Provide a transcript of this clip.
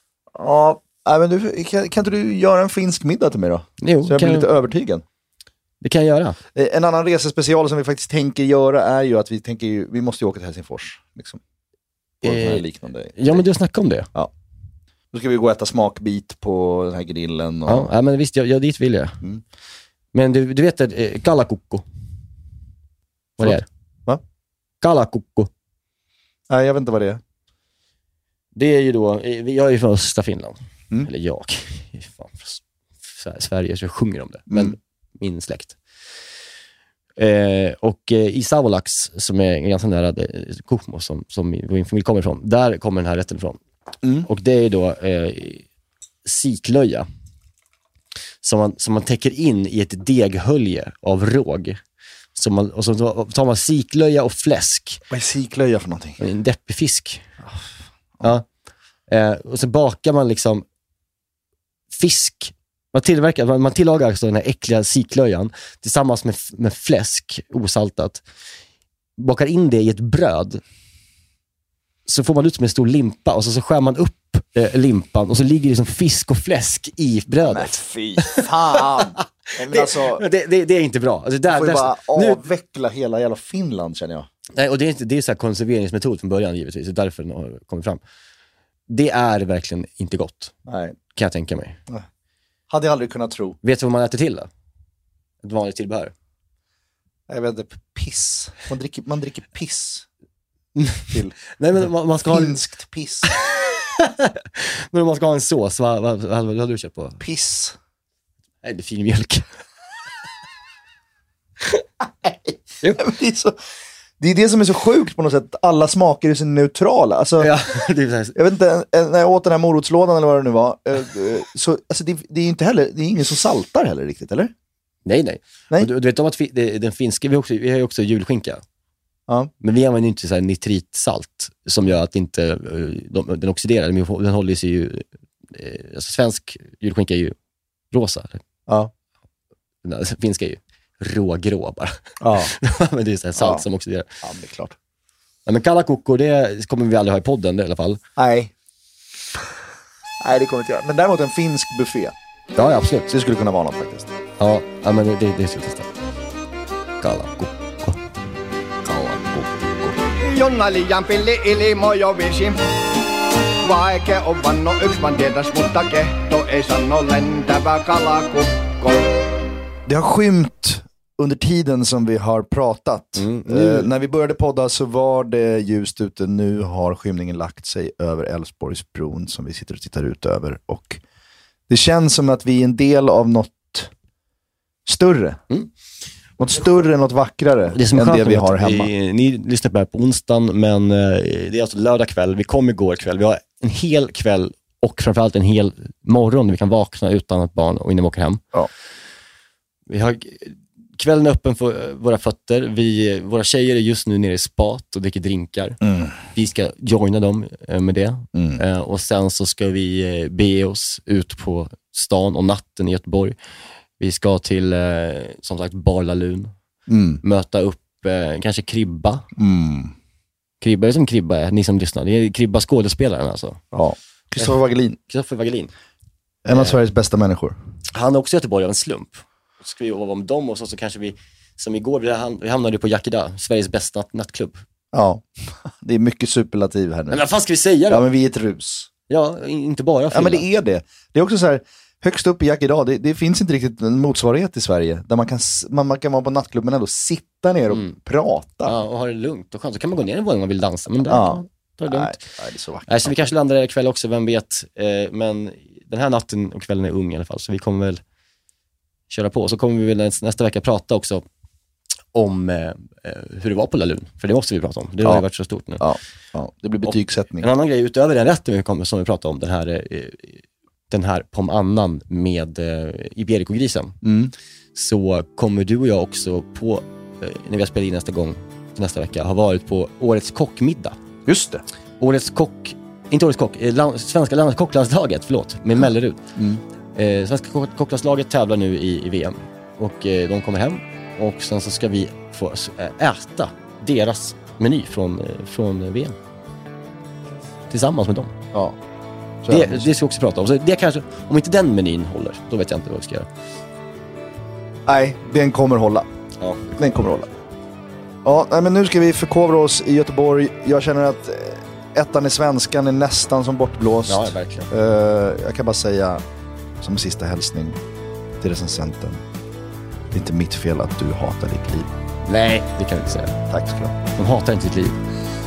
Ja, nej, men du, kan, kan inte du göra en finsk middag till mig då? Jo, Så jag kan blir jag- lite övertygad. Det kan jag göra. Eh, En annan resespecial som vi faktiskt tänker göra är ju att vi tänker ju, vi måste ju åka till Helsingfors. Liksom. På en sån här Eh, liknande. Ja, men du har snackat om det. Ja. Då ska vi gå och äta smakbit på den här grillen. Och... Mm. Ja, ja, men visst, jag, jag, dit vill jag. Men du, du vet eh, kalakukko? Vad det är? Va? Kalakukko. Nej, jag vet inte vad det är. Det är ju då, eh, jag är ju från östra Finland. Mm. Eller jag, jag är fan från S- S- Sverige, så jag sjunger om det. Men min släkt. Eh, och eh, i Savolax, som är ganska nära eh, Kuhmo, som, som min min familj kommer ifrån, där kommer den här rätten ifrån. Och det är då eh, siklöja, som man, som man täcker in i ett deghölje av råg. Som man, och så tar man siklöja och fläsk. Vad är siklöja för någonting? En deppig fisk. Ah, Ja. Eh, och så bakar man liksom fisk. Man, tillverkar, man, man tillagar alltså den här äckliga siklöjan tillsammans med, f- med fläsk, osaltat. Bakar in det i ett bröd. Så får man ut som en stor limpa och så, så skär man upp eh, limpan och så ligger liksom fisk och fläsk i brödet. Men fy fan! Nej, men alltså, det, det, det, är inte bra. Alltså, där, man får ju där, bara nu, avveckla hela jävla Finland känner jag. Nej, och det är, inte, det är så här konserveringsmetod från början givetvis. Det är därför den har kommit fram. Det är verkligen inte gott, Nej. kan jag tänka mig. Nej. Hade jag aldrig kunnat tro. Vet du vad man äter till då? Ett vanligt tillbehör. Jag vet inte, piss. Man dricker, man dricker piss. Nej, men man, man ska ha, Finskt piss. men om man ska ha en sås, vad, vad, vad, vad hade du köpt på? Piss. Nej, det är filmjölk. Nej, men det, är så, det är det som är så sjukt på något sätt. Alla smaker är så neutrala. Alltså, det är så här- Jag vet inte, en- när jag åt den här morotslådan eller vad det nu var, eh, eh, så, alltså, det, det är inte heller, det är ingen som saltar heller riktigt, eller? nej, nej. Nej. Och du, du vet om att fi, det, den finska, vi har, också, vi har ju också julskinka. Ja. Men vi använder ju inte så här nitritsalt som gör att inte, eh, de, den oxiderar. Den, den håller sig ju... eh, Alltså svensk julskinka är ju rosa. Eller? Ja. Den där finska är ju rågrå bara. Ja. men det är så här salt Ja. som oxiderar. Ja, men det är klart. Nej, men kalla kokor, det kommer vi aldrig ha i podden i alla fall. Nej. Nej, det kommer inte göra. Men däremot en finsk buffé. Ja, ja absolut. Så det skulle kunna vara något faktiskt. Ja, ja men det, det, det ska vi testa. Kalla kokor. Kalla kokor. Jonna liian pilli ilmo jo visi. Vaike on vanno yks vaan tietäs, mutta kehto ei sano lentävä kalakukko. Det har skymt under tiden som vi har pratat. Mm, nu- Eh, när vi började podda så var det ljust ute. Nu har skymningen lagt sig över Älvsborgsbron som vi sitter och tittar ut över. Och det känns som att vi är en del av något större. Något större, något vackrare Mm. Det som är än skönt det vi är att har hemma. Vi, ni lyssnar på det här på onsdagen, men eh, det är alltså lördag kväll. Vi kom igår kväll. Vi har en hel kväll och framförallt en hel morgon där vi kan vakna utan att barn och innan vi åker hem. Vi har kvällen är öppen för eh, våra fötter. Vi, våra tjejer är just nu nere i spat och dricker drinkar. Mm. Vi ska joina dem eh, med det. Eh, Och Sen så ska vi eh, bege oss ut på stan och natten i Göteborg. Vi ska till, eh, som sagt, Barlalun. Mm. Möta upp eh, kanske Kribba. Mm. Kribba är som Kribba är, ni som lyssnar. Det är Kribba skådespelaren alltså. Ja. Kristoffer Wagelin. Kristoffer Wagelin. Eh. En av Sveriges bästa människor. Han är också i Göteborg av en slump. Så ska vi jobba om dem och så, så kanske vi, som igår, vi ham- vi hamnade på Yakida, Sveriges bästa natt- nattklubb. Ja, det är mycket superlativ här nu. Men vad fan ska vi säga då? Ja, men vi är ett rus. Ja, in- inte bara Ja, fylla. men det är det. Det är också så här, högst upp i Jack idag, det, det finns inte riktigt en motsvarighet i Sverige där man kan, s- man, man kan vara på nattklubb men ändå sitta ner och prata. Mm. Ja, och ha det lugnt och skönt. Så kan man gå ner en våning om man vill dansa. Men det, Ja. ta det lugnt. Nej, nej, det är så vackert. Nej, så vi kanske landar där ikväll också, vem vet. Eh, men den här natten och kvällen är ung i alla fall, så vi kommer väl köra på. Så kommer vi väl näs- nästa vecka prata också om eh, eh, hur det var på Lalun, för det måste vi prata om. Det har Ja. ju varit så stort nu. Ja, ja, det blir betygssättning. En annan grej utöver den rätten vi kommer, som vi pratade om, den här, eh, den här pomannan med eh, Iberico-grisen, Mm. så kommer du och jag också på, eh, när vi har spelat in nästa gång, nästa vecka, ha varit på Årets kockmiddag. Just det. Årets kock, inte Årets kock, eh, land, Svenska land, kocklandslaget, förlåt, med Mellerud. Mm. Eh, svenska kock, kocklandslaget tävlar nu i, i VM och eh, de kommer hem och sen så ska vi få eh, äta deras meny från, eh, från VM. Tillsammans med dem. Ja. Så Det, är det. det ska vi också prata om. Så det kanske, om inte den menyn håller, då vet jag inte vad vi ska göra. Nej, den kommer hålla. Ja. Den kommer hålla. Ja, nej, men nu ska vi förkovra oss i Göteborg. Jag känner att eh, ettan i svenskan är nästan som bortblåst. Ja, verkligen. Eh, jag kan bara säga som sista hälsning till recensenten. Det är inte mitt fel att du hatar ditt liv. Nej, det kan vi inte säga. Tack ska du ha. De hatar inte sitt liv.